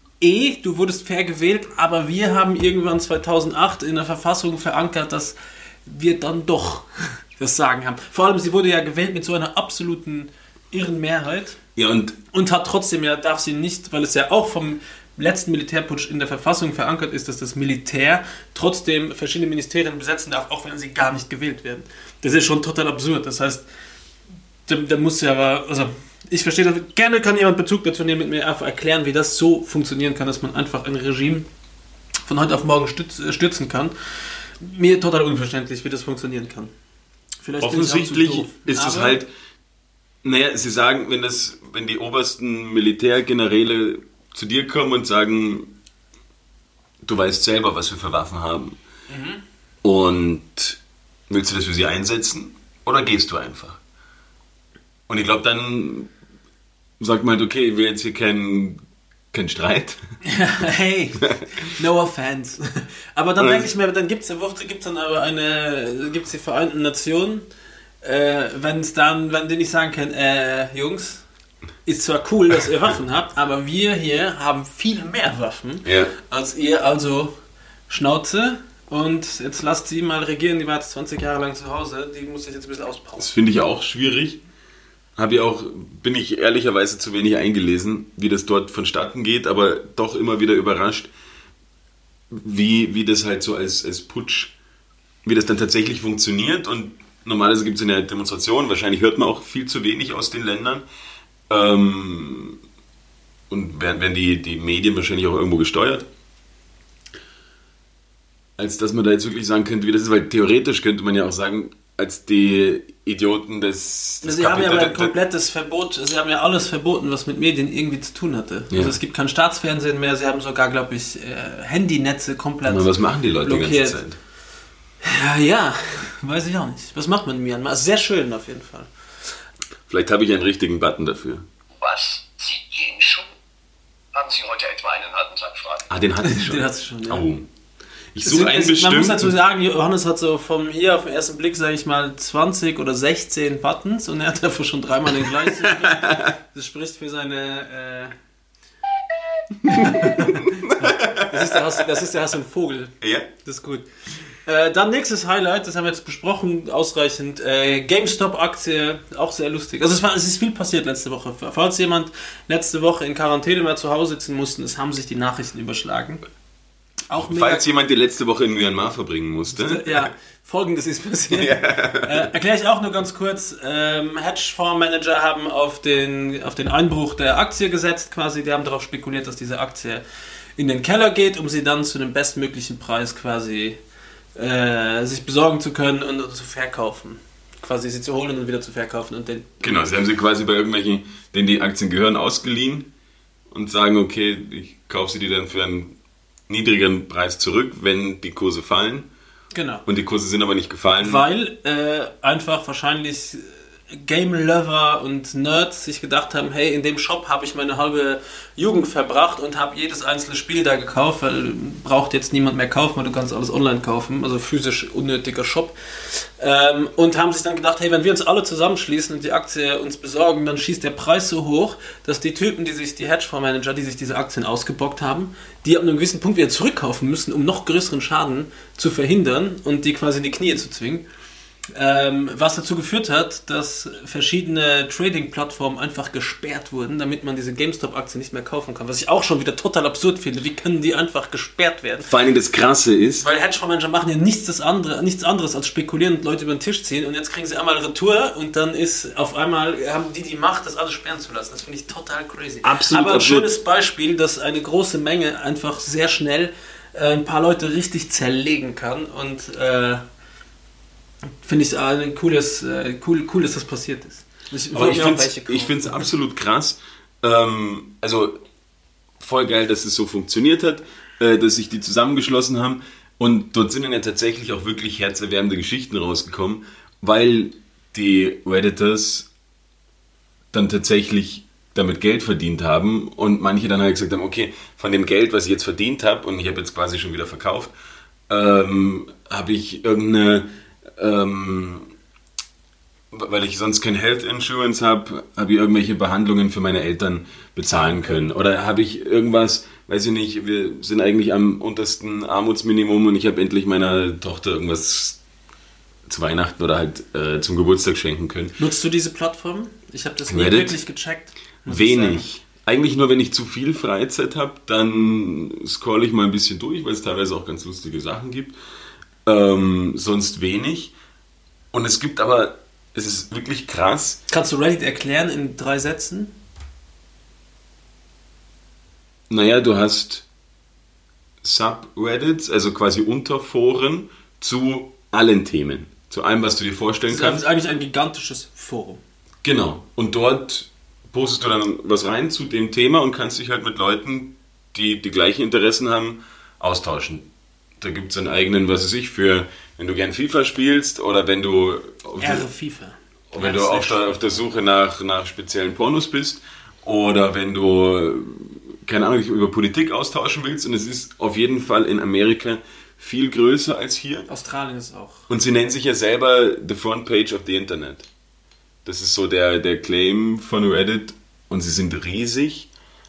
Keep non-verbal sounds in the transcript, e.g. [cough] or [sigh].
eh, du wurdest fair gewählt, aber wir haben irgendwann 2008 in der Verfassung verankert, dass wir dann doch [laughs] das Sagen haben. Vor allem, sie wurde ja gewählt mit so einer absoluten irren Mehrheit Ja, und und hat trotzdem ja, darf sie nicht, weil es ja auch vom letzten Militärputsch in der Verfassung verankert ist, dass das Militär trotzdem verschiedene Ministerien besetzen darf, auch wenn sie gar nicht gewählt werden. Das ist schon total absurd. Das heißt, da, da muss ja aber, also ich verstehe das, gerne kann jemand Bezug dazu nehmen, mit mir einfach erklären, wie das so funktionieren kann, dass man einfach ein Regime von heute auf morgen stütz, äh, stürzen kann. Mir total unverständlich, wie das funktionieren kann. Vielleicht offensichtlich doof. ist es halt. Naja, sie sagen, wenn das, wenn die obersten Militärgeneräle zu dir kommen und sagen, du weißt selber, was wir für Waffen haben. Mhm. Und willst du das für sie einsetzen? Oder gehst du einfach? Und ich glaube, dann sagt man halt, okay, ich will jetzt hier keinen kein Streit. [laughs] hey, no offense. Aber dann denke ich mir, dann gibt es gibt's dann aber eine, gibt es die Vereinten Nationen, äh, wenn es dann, wenn die nicht sagen können, äh, Jungs, ist zwar cool, dass ihr Waffen habt, aber wir hier haben viel mehr Waffen Ja. als ihr, also Schnauze. Und jetzt lasst sie mal regieren, die war jetzt 20 Jahre lang zu Hause, die muss sich jetzt ein bisschen auspowern. Das finde ich auch schwierig. Habe ich auch, bin ich ehrlicherweise zu wenig eingelesen, wie das dort vonstatten geht, aber doch immer wieder überrascht, wie, wie das halt so als, als Putsch, wie das dann tatsächlich funktioniert. Und normalerweise gibt es eine Demonstration, wahrscheinlich hört man auch viel zu wenig aus den Ländern. Ähm, und werden, werden die, die Medien wahrscheinlich auch irgendwo gesteuert. Als dass man da jetzt wirklich sagen könnte, wie das ist, weil theoretisch könnte man ja auch sagen, als die Idioten des, des Sie haben ja ein komplettes Verbot, sie haben ja alles verboten, was mit Medien irgendwie zu tun hatte. Ja. Also es gibt kein Staatsfernsehen mehr, sie haben sogar, glaube ich, äh, Handynetze komplett. Aber was machen die Leute die blockiert. ganze Zeit? Ja, ja, weiß ich auch nicht. Was macht man in Myanmar? Sehr schön auf jeden Fall. Vielleicht habe ich einen richtigen Button dafür. Was? Sie gehen schon? Haben Sie heute etwa einen halben Tag frei? Ah, den hatte ich schon. [laughs] Den hast du schon, ja. Oh. Ich suche einen es, man muss dazu bestimmten. sagen, Johannes hat so vom hier auf den ersten Blick, sage ich mal, 20 oder 16 Buttons und er hat dafür schon dreimal den gleichen. [laughs] das spricht für seine. Äh [laughs] das, ist der, Hass- das ist der Hass und Vogel. Ja. Das ist gut. Äh, dann nächstes Highlight, das haben wir jetzt besprochen, ausreichend. Äh, GameStop-Aktie, auch sehr lustig. Also es, war, es ist viel passiert letzte Woche. Falls jemand letzte Woche in Quarantäne mal zu Hause sitzen musste, es haben sich die Nachrichten überschlagen. Auch Falls jemand die letzte Woche in Myanmar verbringen musste. [laughs] ja, folgendes ist passiert. [laughs] Äh, Erkläre ich auch nur ganz kurz. Ähm, Hedgefondsmanager haben auf den, auf den Einbruch der Aktie gesetzt, quasi. Die haben darauf spekuliert, dass diese Aktie in den Keller geht, um sie dann zu dem bestmöglichen Preis quasi äh, sich besorgen zu können und zu verkaufen. Quasi sie zu holen und wieder zu verkaufen. Und den, Genau, sie haben sie quasi bei irgendwelchen, denen die Aktien gehören, ausgeliehen und sagen, okay, ich kaufe sie dir dann für einen niedrigeren Preis zurück, wenn die Kurse fallen. genau. Und die Kurse sind aber nicht gefallen. Weil äh, einfach wahrscheinlich Game-Lover und Nerds sich gedacht haben, hey, in dem Shop habe ich meine halbe Jugend verbracht und habe jedes einzelne Spiel da gekauft, weil braucht jetzt niemand mehr kaufen, weil du kannst alles online kaufen, also physisch unnötiger Shop. Ähm, und haben sich dann gedacht, hey, wenn wir uns alle zusammenschließen und die Aktie uns besorgen, dann schießt der Preis so hoch, dass die Typen, die sich, die Hedgefondsmanager, die sich diese Aktien ausgebockt haben, die ab einem gewissen Punkt wieder zurückkaufen müssen, um noch größeren Schaden zu verhindern und die quasi in die Knie zu zwingen. Ähm, was dazu geführt hat, dass verschiedene Trading-Plattformen einfach gesperrt wurden, damit man diese GameStop-Aktie nicht mehr kaufen kann. Was ich auch schon wieder total absurd finde. Wie können die einfach gesperrt werden? Vor Dingen das Krasse ist, Weil Hedgefondsmanager machen ja nichts, andere, nichts anderes als spekulieren und Leute über den Tisch ziehen und jetzt kriegen sie einmal Retour und dann ist auf einmal, haben die die Macht, das alles sperren zu lassen. Das finde ich total crazy. Absolut Aber ein absurd. schönes Beispiel, dass eine große Menge einfach sehr schnell äh, ein paar Leute richtig zerlegen kann und äh, finde ich ein cooles, äh, cool, cool, dass das passiert ist. Ich Aber ich finde es absolut krass. Ähm, also voll geil, dass es so funktioniert hat, äh, dass sich die zusammengeschlossen haben. Und dort sind dann ja tatsächlich auch wirklich herzerwärmende Geschichten rausgekommen, weil die Redditors dann tatsächlich damit Geld verdient haben und manche dann halt gesagt haben, okay, von dem Geld, was ich jetzt verdient habe und ich habe jetzt quasi schon wieder verkauft, ähm, habe ich irgendeine ähm, weil ich sonst kein Health Insurance habe, habe ich irgendwelche Behandlungen für meine Eltern bezahlen können. Oder habe ich irgendwas, weiß ich nicht, wir sind eigentlich am untersten Armutsminimum und ich habe endlich meiner Tochter irgendwas zu Weihnachten oder halt äh, zum Geburtstag schenken können. Nutzt du diese Plattform? Ich habe das nie Reddit? wirklich gecheckt. Wenig. Eigentlich nur, wenn ich zu viel Freizeit habe, dann scroll ich mal ein bisschen durch, weil es teilweise auch ganz lustige Sachen gibt. Ähm, sonst wenig. Und es gibt aber, es ist wirklich krass, Kannst du Reddit erklären in drei Sätzen? Naja, du hast Subreddits, also quasi Unterforen zu allen Themen. Zu allem, was du dir vorstellen Das kannst. ist eigentlich ein gigantisches Forum. Genau. Und dort postest du dann was rein zu dem Thema und kannst dich halt mit Leuten, die die gleichen Interessen haben, austauschen. Da gibt es einen eigenen, was weiß ich, für, wenn du gern FIFA spielst oder wenn du auf FIFA. wenn du auf der, auf der Suche nach, nach speziellen Pornos bist oder wenn du, keine Ahnung, dich über Politik austauschen willst. Und es ist auf jeden Fall in Amerika viel größer als hier. Australien ist auch. Und sie nennen sich ja selber The Front Page of the Internet. Das ist so der, der Claim von Reddit. Und sie sind riesig,